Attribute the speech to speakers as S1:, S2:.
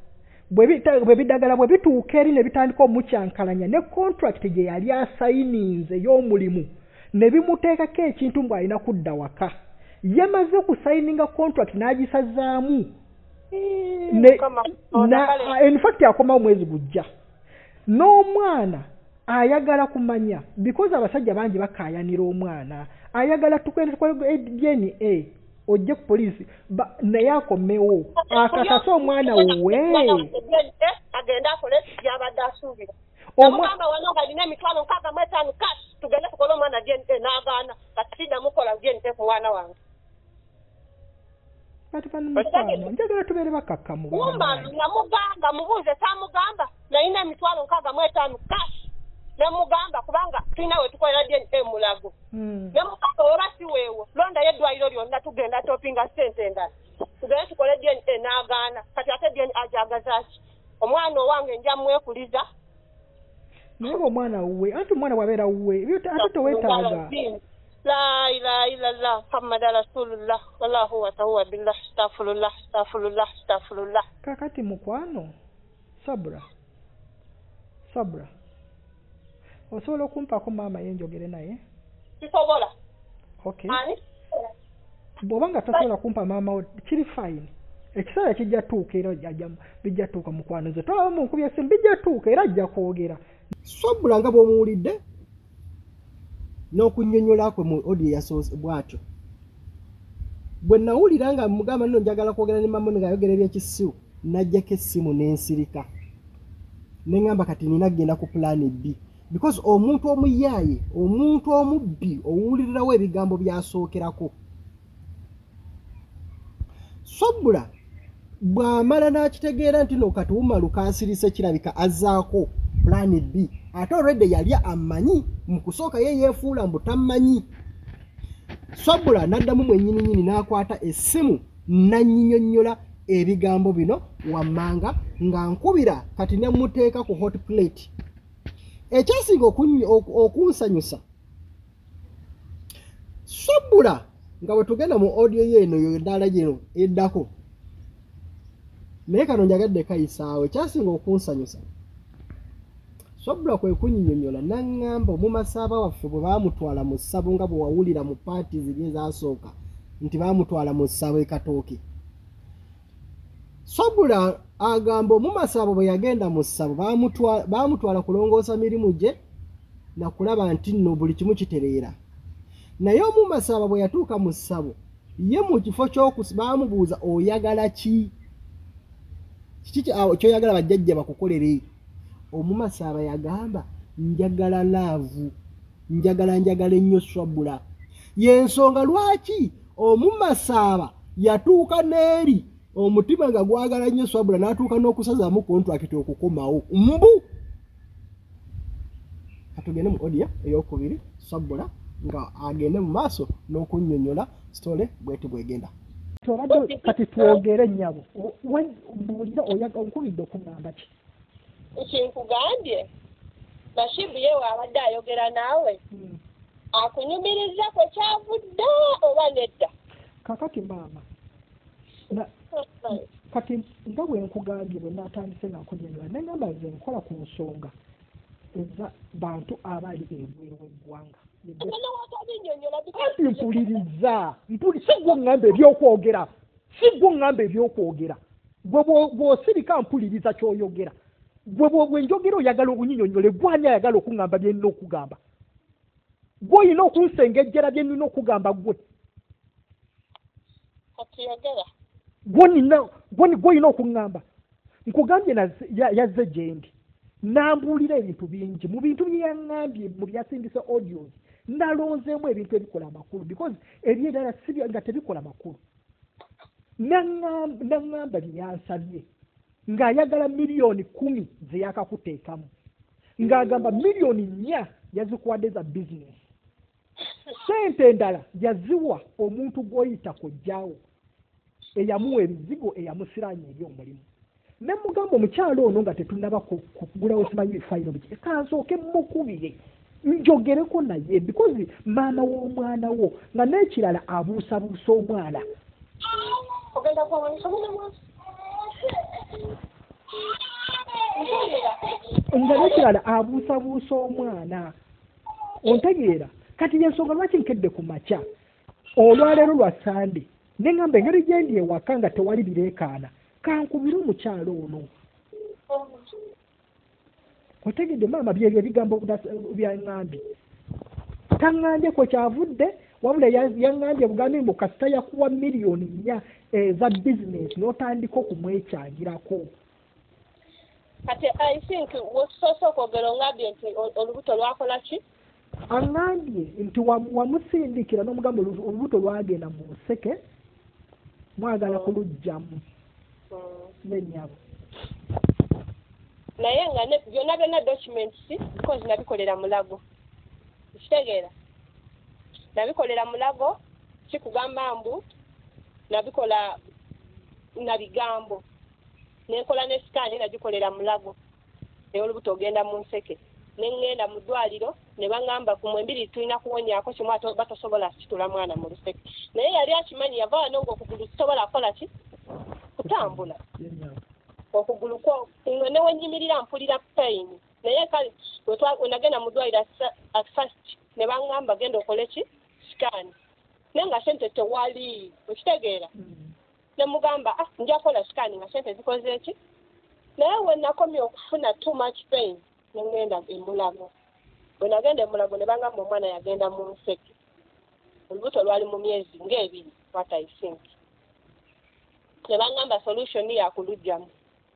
S1: Bwe bita- bwe bidagala bwe bituuka eri ne bitandika omukyankalanya ne contract gye yali asayininze y'omulimu ne bimuteekako ekintu mbw alina kudda waka. Yamaze kusayininga contract n'agisazaamu. Ne, na, in fact akomawo mwezi gujja. N'omwana ayagala kumanya because abasajja bangi bakayanira omwana. Ayagala tukole dna ojje ku poliisi naye akomewo. Akasase omwana we.
S2: Eh, agende akole byabadde asuubira. Namugamba wano nga alina emitwalo nkaaga mu etaano cash tugende tukole omwana dna n'agaana kati siddamu kola dna ku mwana wange.
S1: Kati bano mukwano njagala tubeere bakakkamu
S2: namugamba mubuuze tamugamba nalina emitwalo nkaaga mu etaano cash nemugamba kubanga tulina we tukolera dna mulago.
S1: Mm.
S2: nemugamba oba si weewo londayo eddwaliro lyonna tugenda topinga sente endala. Tugende tukole dna n'agaana kati ate dna ajagazaki omwana owange nja mwekuliza.
S1: Naye nga omwana wuwe anti omwana bwabeera wuwe ate tewetaaga
S2: la ilaha illallah muhammada rasulullah wallahu watahuwa billah astafurullah astafurullah astafurullah
S1: kakati mukwano sabura sabura osobola okumpako maama ye njogere naye?
S2: Kisobola
S1: okay bw'oba nga tasobola kumpa maama wo kiri fine. Ekiseera kijja tuuka era bijja tuuka mukwano ze tolaba munkubya essimu bijja tuuka era ajja kwogera.
S3: Sobula nga bw'omuwulidde n'okunnyonnyola kwe mu odiyo yasoose bw'atyo. Bwe nawulira nga mugamba nno njagala kwogera ne mamoni ng'ayogera ebyekisiru najjako essimu n'ensirika. Ne ŋŋamba kati nina kgenda ku pulaani b because omuntu omuyaaye omuntu omubbi owulirirawo ebigambo byasookerako. Sobula bw'amala n'akitegeera nti no katuuma lukansirise kirabika azzaako pulaani b ate olwedde yali amanyi mu kusooka ye yeefuula mbu tammanyi sobula n'addamu mwennyininyini n'akwata essimu nanyinyonnyola ebigambo bino wammanga nga nkubira kati ne muteeka ku hot plate ekyasinga okunsanyusa. Sobula nga bwe tugenda mu audio yeeno yo ddaala gino eddako. Naye kano njagadde kayisaawo ekyasinga okunsanyusa. Sobula kwe kunyinyonnyola naŋŋamba omumasaaba waffe bwe baamutwala mu ssabo nga bwe wawulira mu paati ziri ezasooka nti baamutwala mu ssabo ekatooke sobula agamba omumasaabo bwe yagenda mu ssabo baamutwa- baamutwala kulongoosa mirimu gye nakulaba nti nno buli kimu kitereera. Naye omumasaaba bwe yatuuka mu ssabo ye mu kifo baamubuuza oyagala ki? Kiki kyoyagala bajjajja bakukolere? Omumasaaba yagamba njagala laavu njagala njagala ennyo swabula yensonga lwaki? Omumasaaba yatuuka n'eri omutima nga gwagala nnyo swabula n'atuuka n'okusazaamu kontrakiti okukomawo. Mbu! Katugende mu odia eyokubiri swabula nga agende mu maaso n'okunnyonnyola sitole bweti bwegenda.
S1: Tobadde kati twogere nnyabo. Mbuulira oyaga onkubidde okuŋŋamba ki?
S2: Kinkugambye bashibu ye waabadde ayogera naawe. Akunyumiriza kwe kyavudde oba nedda?
S1: Kakati maama kati nga bwe nkugambye bwe naatandise nakunyonyola neŋgamba nze nkola ku nsonga eza bantu abali ebweru w'eggwanga. Mpuliriza mpuli si gwe ŋŋamba ebyokwogera si gwe ŋŋamba ebyokwogera. Gwe bwo- bw'osirika mpuliriza ky'oyogera. Gwe bwe- bwe njogera oyagala obunyinyonyole gwani ayagala okuŋŋamba bye nnina okugamba? Gwe olina okunsengejjera bye nnina okugamba gwe.
S2: Kati yogera
S1: gwolina okuŋŋamba nkugambye yazze gye ndi nambuulira ebintu bingi. Mu bintu bye yaŋŋambye mu byasindisa audios nalonzeemu ebintu ebikola amakulu because bya- nga tebikola makulu Naŋŋam- naŋŋamba bye yansabye ng'ayagala miliyoni kumi ze yakakuteekamu. Ng'agamba miliyoni nnya yazikuwadde za bizinesi sente endala yaziwa omuntu gw'oyita kojjaawo eyamuwa ebizigo eyamusiranya eri omulimu. Ne mugamba omukyalo ono nga tetunaba ku- kugulawo simanyi fayiro biki? Kansooke mukubire njogereko naye because maama w'omwana wo nga n'ekirala abuusabuusa omwana.
S2: Ogenda mwasi ntondera
S1: nga n'ekirala abuusabuusa omwana. Ontegeera. Kati yensonga lwaki nkedde ku makya? Olwaleero lwa sande neŋŋamba engeri gye ndi ewaka nga tewali bireekaana. Kankubire omukyalo ono. Otegedde maama byebyo ebigambo byaŋŋambye taŋŋambye kwe kyavudde wabula ya- yaŋŋambye bugambi mbu kasita yakuwa miliyoni nnya eza bizinesi n'otandika okumwekyagirako
S2: kati i think wetusoose okwogera ongambye nti olubuto lwakola ki?
S1: Aŋŋambye nti wa- wamusindikira n'omugamba olu- olubuto lwagenda mu nseke mwagala kuluggyamu nenyabo
S2: naye nga byonna byonna documents because nabikolera mulago. Kitegeera nabikolera mulago kikugamba mbu nabikola na bigambo. Nenkola ne sikaani nagikolera mulago. Naye olubuto ogenda mu nseke ne ŋŋenda mu ddwaliro ne baŋŋamba ku mwembiri tulina kuwonyaako kimu ate batosobola situla mwana mu luseke naye yali akimanyi yava wano ng'okugulu kusobola kukola ki? Kutambula. Okugulu ne wenyimirira mpulira pain. Naye kale we twa- we nagenda mu ddwaliro at first ne baŋŋamba genda okole ki? Sikaani. Naye nga sente tewali okitegeera ne mugamba ah nja kukola sikaani nga sente zikoze ki? Naye we nakomye okufuna too much pain ne ŋŋenda emulago bwe nagenda emulago ne bangamba omwana yagenda mu nseke. Olubuto lwali mu myezi ng'ebiri what i think. Ne bangamba solution yakulugjamu